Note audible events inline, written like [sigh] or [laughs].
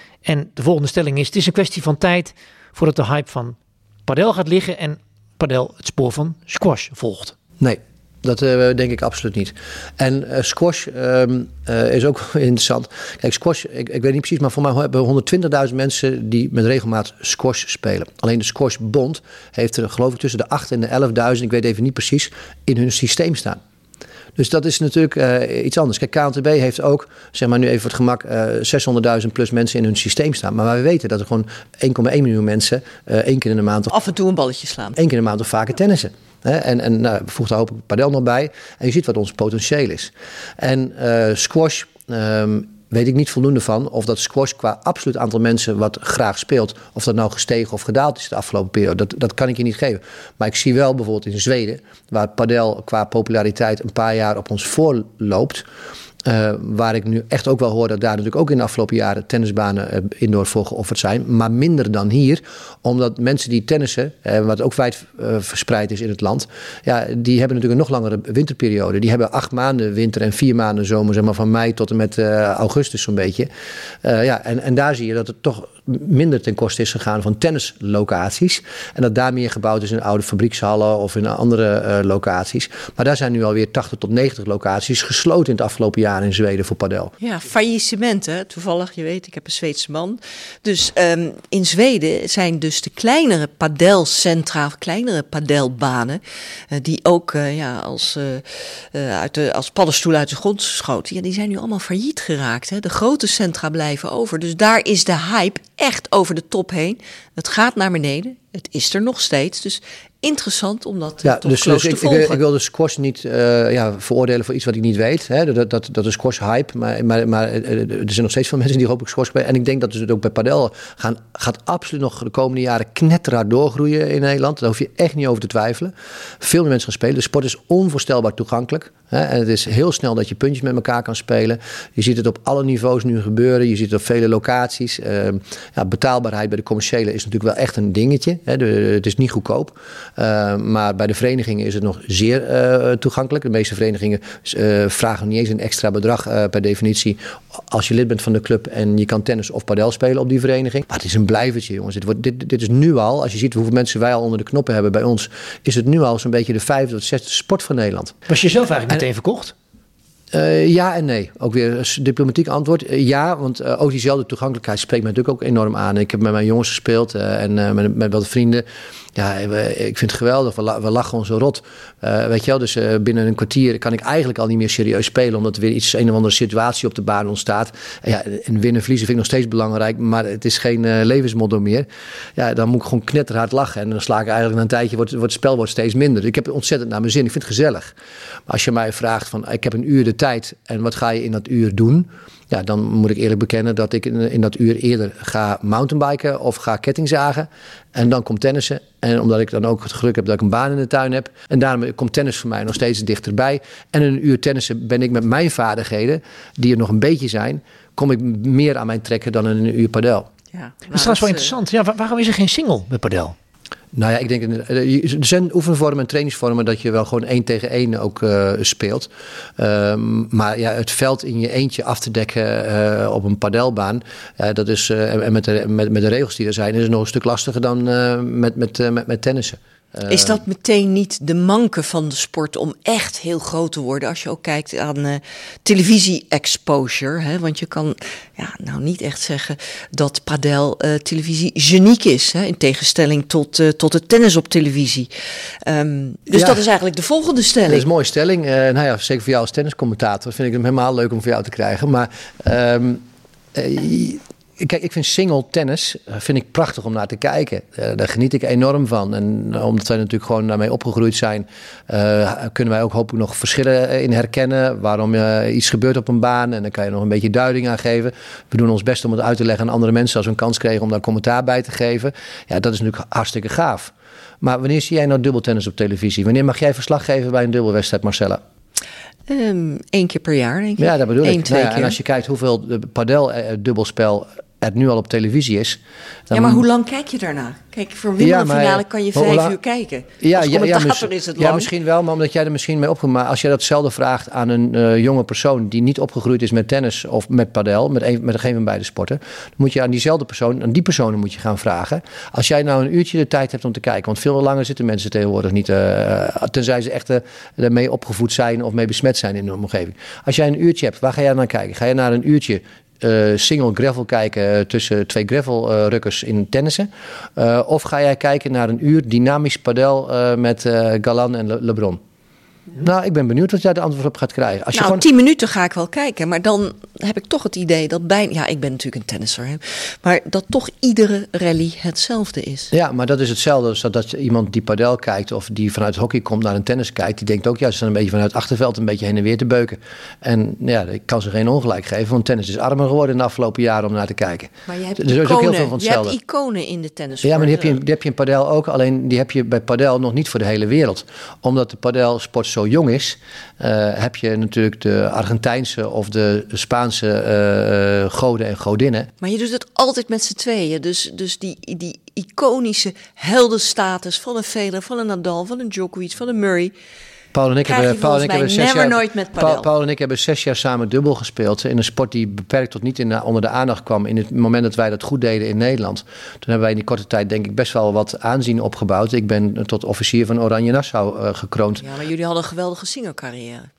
En de volgende stelling is: het is een kwestie van tijd voordat de hype van padel gaat liggen en padel het spoor van squash volgt. Nee, dat uh, denk ik absoluut niet. En uh, squash um, uh, is ook [laughs] interessant. Kijk, squash, ik, ik, weet niet precies, maar voor mij hebben we 120.000 mensen die met regelmaat squash spelen. Alleen de Squashbond heeft er geloof ik tussen de 8 en de 11.000, ik weet even niet precies, in hun systeem staan. Dus dat is natuurlijk iets anders. Kijk, KNTB heeft ook, zeg maar nu even voor het gemak, uh, 600.000 plus mensen in hun systeem staan. Maar we weten dat er gewoon 1,1 miljoen mensen één keer in de maand... Of, Af en toe een balletje slaan. Eén keer in de maand of vaker tennissen. En, en nou, voeg daar hopelijk padel nog bij. En je ziet wat ons potentieel is. En uh, squash um, weet ik niet voldoende van of dat squash qua absoluut aantal mensen wat graag speelt, of dat nou gestegen of gedaald is de afgelopen periode. Dat, dat kan ik je niet geven. Maar ik zie wel bijvoorbeeld in Zweden, waar padel qua populariteit een paar jaar op ons voorloopt. Uh, waar ik nu echt ook wel hoor dat daar natuurlijk ook in de afgelopen jaren tennisbanen uh, indoor voor geofferd zijn. Maar minder dan hier. Omdat mensen die tennissen, uh, wat ook wijd verspreid is in het land. Ja, die hebben natuurlijk een nog langere winterperiode. Die hebben acht maanden winter en vier maanden zomer. Zeg maar van mei tot en met augustus zo'n beetje. ja, en, en daar zie je dat het toch minder ten koste is gegaan van tennislocaties. En dat daar meer gebouwd is in oude fabriekshallen of in andere locaties. Maar daar zijn nu alweer 80 tot 90 locaties gesloten in het afgelopen jaar in Zweden voor padel. Ja, faillissementen. Toevallig, je weet, ik heb een Zweedse man. Dus um, in Zweden zijn dus de kleinere padelcentra, kleinere padelbanen, uh, die ook uh, ja, als, uit de, als paddenstoelen uit de grond schoten, ja, die zijn nu allemaal failliet geraakt. Hè. De grote centra blijven over. Dus daar is de hype echt over de top heen. Het gaat naar beneden. Het is er nog steeds. Dus interessant om dat ja, dus, dus ik. Ik, ik, wil de squash niet uh, ja, veroordelen voor iets wat ik niet weet. Hè. Dat, dat, dat is squash hype. Maar, maar, maar eh, er zijn nog steeds veel mensen die hopelijk squash spelen. En ik denk dat het ook bij padel gaan, gaat absoluut nog de komende jaren knetteraar doorgroeien in Nederland. Daar hoef je echt niet over te twijfelen. Veel meer mensen gaan spelen. De sport is onvoorstelbaar toegankelijk. Hè. En het is heel snel dat je puntjes met elkaar kan spelen. Je ziet het op alle niveaus nu gebeuren. Je ziet het op vele locaties. Uh, ja, betaalbaarheid bij de commerciële is natuurlijk wel echt een dingetje. Hè. De, het is niet goedkoop. Uh, maar bij de verenigingen is het nog zeer uh, toegankelijk. De meeste verenigingen uh, vragen niet eens een extra bedrag per definitie. Als je lid bent van de club en je kan tennis of padel spelen op die vereniging. Maar het is een blijvertje, jongens. Dit, wordt, dit, dit is nu al, als je ziet hoeveel mensen wij al onder de knoppen hebben bij ons, is het nu al zo'n beetje de vijfde of zesde sport van Nederland. Was je zelf eigenlijk meteen verkocht? Uh, ja en nee. Ook weer een diplomatiek antwoord. Uh, ja, want uh, ook diezelfde toegankelijkheid spreekt mij natuurlijk ook enorm aan. Ik heb met mijn jongens gespeeld en met, met wat vrienden. Ja, ik vind het geweldig. We, lachen zo rot. weet je wel, dus binnen een kwartier kan ik eigenlijk al niet meer serieus spelen. Omdat er weer iets, een of andere situatie op de baan ontstaat. En, ja, en winnen verliezen vind ik nog steeds belangrijk. Maar het is geen levensmodel meer. Ja, dan moet ik gewoon knetterhard lachen. En dan sla ik eigenlijk na een tijdje, wordt, wordt het spel wordt steeds minder. Ik heb het ontzettend naar mijn zin. Ik vind het gezellig. Maar als je mij vraagt van, ik heb een uur de tijd en wat ga je in dat uur doen? Ja, dan moet ik eerlijk bekennen dat ik in, in dat uur eerder ga mountainbiken of ga kettingzagen. En dan komt tennissen. En omdat ik dan ook het geluk heb dat ik een baan in de tuin heb. En daarom komt tennis voor mij nog steeds dichterbij. En in een uur tennissen ben ik met mijn vaardigheden, die er nog een beetje zijn, kom ik meer aan mijn trekken dan in een uur padel. Ja, dat is trouwens wel interessant. Ja, waarom is er geen single met padel? Nou ja, ik denk, eh, er zijn oefenvormen en trainingsvormen dat je wel gewoon één tegen één ook uh, speelt. Uh, maar ja, het veld in je eentje af te dekken uh, op een padelbaan, dat is, en met de, met, met de regels die er zijn, is het nog een stuk lastiger dan met, met, met, met tennissen. Is dat meteen niet de manke van de sport om echt heel groot te worden? Als je ook kijkt aan uh, televisie-exposure. Hè? Want je kan ja, nou niet echt zeggen dat padel uh, televisie geniek is. Hè? In tegenstelling tot, uh, tot het tennis op televisie. Um, dus ja, dat is eigenlijk de volgende stelling. Dat is een mooie stelling. nou ja, zeker voor jou als tenniscommentator vind ik het helemaal leuk om voor jou te krijgen. Maar... Um, Kijk, ik vind single tennis eh, vind ik prachtig om naar te kijken. Uh, daar geniet ik enorm van. En omdat wij natuurlijk gewoon daarmee opgegroeid zijn, uh, kunnen wij ook hopelijk nog verschillen in herkennen. Waarom uh, iets gebeurt op een baan. En dan kan je nog een beetje duiding aan geven. We doen ons best om het uit te leggen aan andere mensen als we een kans kregen om daar commentaar bij te geven. Ja, dat is natuurlijk hartstikke gaaf. Maar wanneer zie jij nou dubbeltennis op televisie? Wanneer mag jij verslag geven bij een dubbelwedstrijd, Marcella? Um, Eén keer per jaar, denk ik. Ja, dat bedoel Eén, ik. Twee Nou ja, keer. en als je kijkt hoeveel padel-dubbelspel er nu al op televisie is. Ja, maar hoe lang kijk je daarna? Kijk, voor een Ja, Wimbledon-finale kan je vijf lang- uur kijken. Ja, ja, ja, commentator mis- is het ja, misschien wel, maar omdat jij er misschien mee opgegroeid Maar als jij datzelfde vraagt aan een eh, jonge persoon die niet opgegroeid is met tennis of met padel, met, een, met geen van beide sporten, dan moet je aan diezelfde persoon, aan die personen moet je gaan vragen. Als jij nou een uurtje de tijd hebt om te kijken, want veel langer zitten mensen tegenwoordig niet, eh, tenzij ze echt eh, ermee opgevoed zijn of mee besmet zijn in hun omgeving. Als jij een uurtje hebt, waar ga jij naar kijken? Ga je naar een uurtje eh, single gravel kijken eh, tussen twee gravelrukkers in tennissen? Of ga jij kijken naar een uur dynamisch padel met Galan en Le- LeBron? Nou, ik ben benieuwd wat jij de antwoord op gaat krijgen. Als je nou, gewoon... tien minuten ga ik wel kijken. Maar dan heb ik toch het idee dat bijna... Ja, ik ben natuurlijk een tennisser. Hè, maar dat toch iedere rally hetzelfde is. Ja, maar dat is hetzelfde als dat, iemand die padel kijkt of die vanuit hockey komt naar een tennis kijkt. Die denkt ook, ja, ze staan een beetje vanuit het achterveld een beetje heen en weer te beuken. En ja, ik kan ze geen ongelijk geven, want tennis is armer geworden in de afgelopen jaren om naar te kijken. Maar je hebt Er is ook heel veel van je hebt iconen in de tennis. Ja, maar die heb, je, die heb je in padel ook. Alleen die heb je bij padel nog niet voor de hele wereld. Omdat de padelsport zo jong is, eh, heb je natuurlijk de Argentijnse of de Spaanse eh, goden en godinnen. Maar je doet het altijd met z'n tweeën. Dus, dus die, die iconische heldenstatus van een Federer, van een Nadal, van een Djokovic, van een Murray. Paul en ik Krijg hebben, Paul en ik hebben zes jaar, nooit met Paul, en ik hebben zes jaar samen dubbel gespeeld. In een sport die beperkt tot niet in de- onder de aandacht kwam. In het moment dat wij dat goed deden in Nederland. Toen hebben wij in die korte tijd denk ik best wel wat aanzien opgebouwd. Ik ben tot officier van Oranje Nassau eh, gekroond. Ja, maar jullie hadden een geweldige singercarrière.